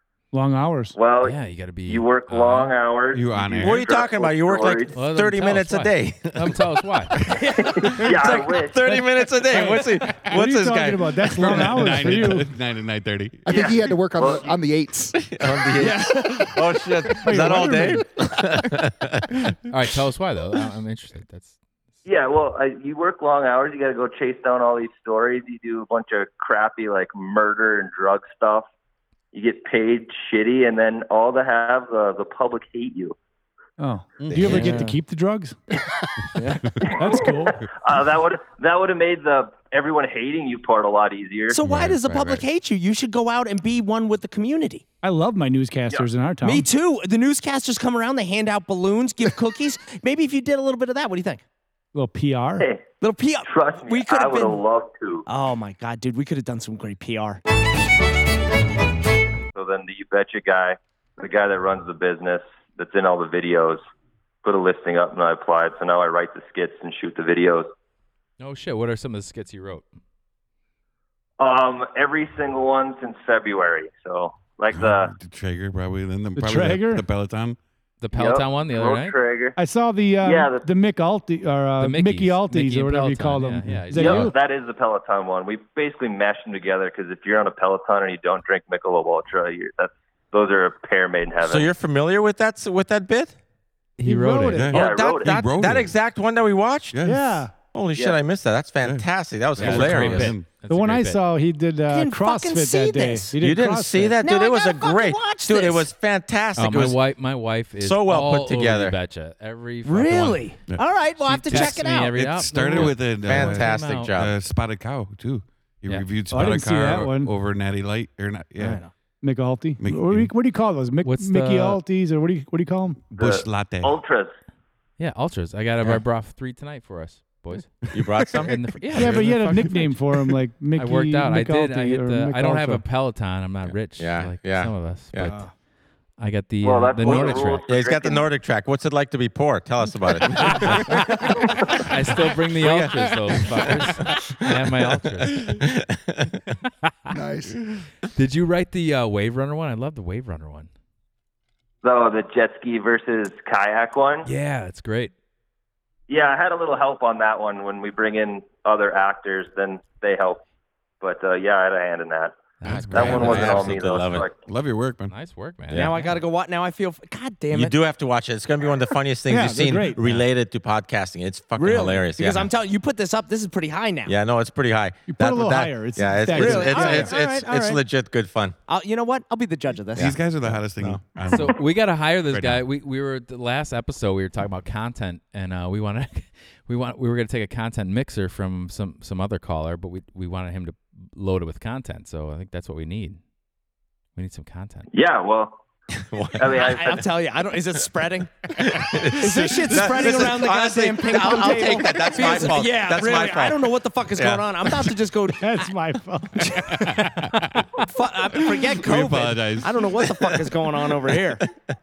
Long hours. Well, yeah, you got to be. you work uh, long hours. You on air. What are you talking about? You work like Stories. Well, then 30 tell us minutes a why. day. Come Um, tell us why. yeah, I wish. 30 minutes a day. What's he, what are what's you this talking guy? about? That's long hours for you. nine to nine thirty. I think Yeah. he had to work on Well, the, on the eights. On the- Oh shit! Is that all day? All right, tell us why though. I- I'm interested. That's Yeah, well, I, you work long hours. You got to go chase down all these stories. You do a bunch of crappy like murder and drug stuff. You get paid shitty, and then all to have uh, the public hate you. Oh, do you ever get to keep the drugs? That's cool. Uh, that would that would have made the everyone hating you part a lot easier. So why Right, does the right, public right. hate you? You should go out and be one with the community. I love my newscasters in our town. Me too. The newscasters come around, they hand out balloons, give cookies. Maybe if you did a little bit of that, what do you think? Little PR. hey, Little PR. trust me, We could I have would have been. loved to. Oh my God, dude, we could have done some great PR. So then the You Betcha guy, the guy that runs the business that's in all the videos, put a listing up and I applied. So now I write the skits and shoot the videos. no oh, shit. What are some of the skits you wrote? Um, every single one since February. So like the Traeger probably then the, The probably Traeger? the, the Peloton. The Peloton Yep, one the other Road night. Traeger. I saw the um, Yeah, the- the, Mick Alti or uh, The Mickeys. Mickey Altis Mickey or and whatever you call Peloton, them. yeah, yeah. Is that Yeah. you? Yep, that is the Peloton one. We basically mashed them together because if you're on a Peloton and you don't drink Michelob Ultra, you're, that's those are a pair made in heaven. So you're familiar with that s- with that bit? Oh, He wrote it. Yeah. Yeah, I that wrote it. that, He wrote that it. exact one that we watched. Yeah. Yeah. Holy shit! Yeah. I missed that. That's fantastic. That was Yeah, hilarious. that's a great The one I Oh, saw, he did I uh, didn't fucking CrossFit see that day. this. He You didn't see CrossFit. that, Now dude? I it was a gotta fucking great watch dude. It this. was fantastic. Oh, it my was wife, my wife is so well all put over you together. Betcha every fucking one. Really? Yeah. All right, well, I She have to check texts it me out. every- It Yeah. started with a uh, fantastic Came out. Uh, job. spotted cow too. You Yeah. reviewed Oh, I spotted didn't see cow that one. over Natty Light or not? I Yeah, know. Mick Alti. Mick- what, do you, what do you call those? Mick, What's Mickey the- Altis or what do you what do you call them? Bush Latte. ultras. Yeah, ultras. I got a I brought three tonight for us boys. you brought some. In the, fr- yeah, Yeah, but in you the had a fucking nickname fridge. for him, like Mickey. I worked out. I Mick did. I Alti hit or the. Mick I don't have a Ultra. Peloton. I'm not rich. Yeah, like yeah. some of us. Yeah. But I got the Well, uh, that's the one of Nordic the track. rules. yeah, he's got the Nordic track. What's it like to be poor? Tell us about it. I still bring the ultras though, fuckers. I have my ultras. nice. Did you write the uh, Wave Runner one? I love the Wave Runner one. So the jet ski versus kayak one. Yeah, it's great. Yeah, I had a little help on that one. When we bring in other actors, then they help. But uh, yeah, I had a hand in that. That's That great. one wasn't I all me though. absolutely love so it. Love your work, man. Nice work, man. Now I got to go watch. Now I feel. God damn you it. do have to watch it. It's going to be one of the funniest things Yeah, you've they're seen great. related to podcasting. It's fucking Really? hilarious. Because yeah. I'm telling you, you put this up. This is pretty high now. yeah, no, it's pretty high. You put a little higher. It's- yeah, it's, it's- it's, Really? it's, All right, it's, all it's, right, all it's right. legit good fun. I'll, you know what? I'll be the judge of this. These guys are the hottest thing. I'm- so we got to hire this Right guy. now. We we were the last episode we were talking about content, and uh, we want to we want we were going to take a content mixer from some some other caller, but we we wanted him to load it with content. So I think that's what we need. We need some content. Yeah, well, I mean, I, I, will tell you. I don't. Is it spreading? is this shit That- spreading this is- around the honestly, goddamn ping I'll- pong I'll table? take that. That's my Because- fault. Yeah, That's really, my I fault. don't know what the fuck is Yeah. going on. I'm about to just go. That's my fault. Fu- uh, forget COVID. apologize. I don't know what the fuck is going on over here.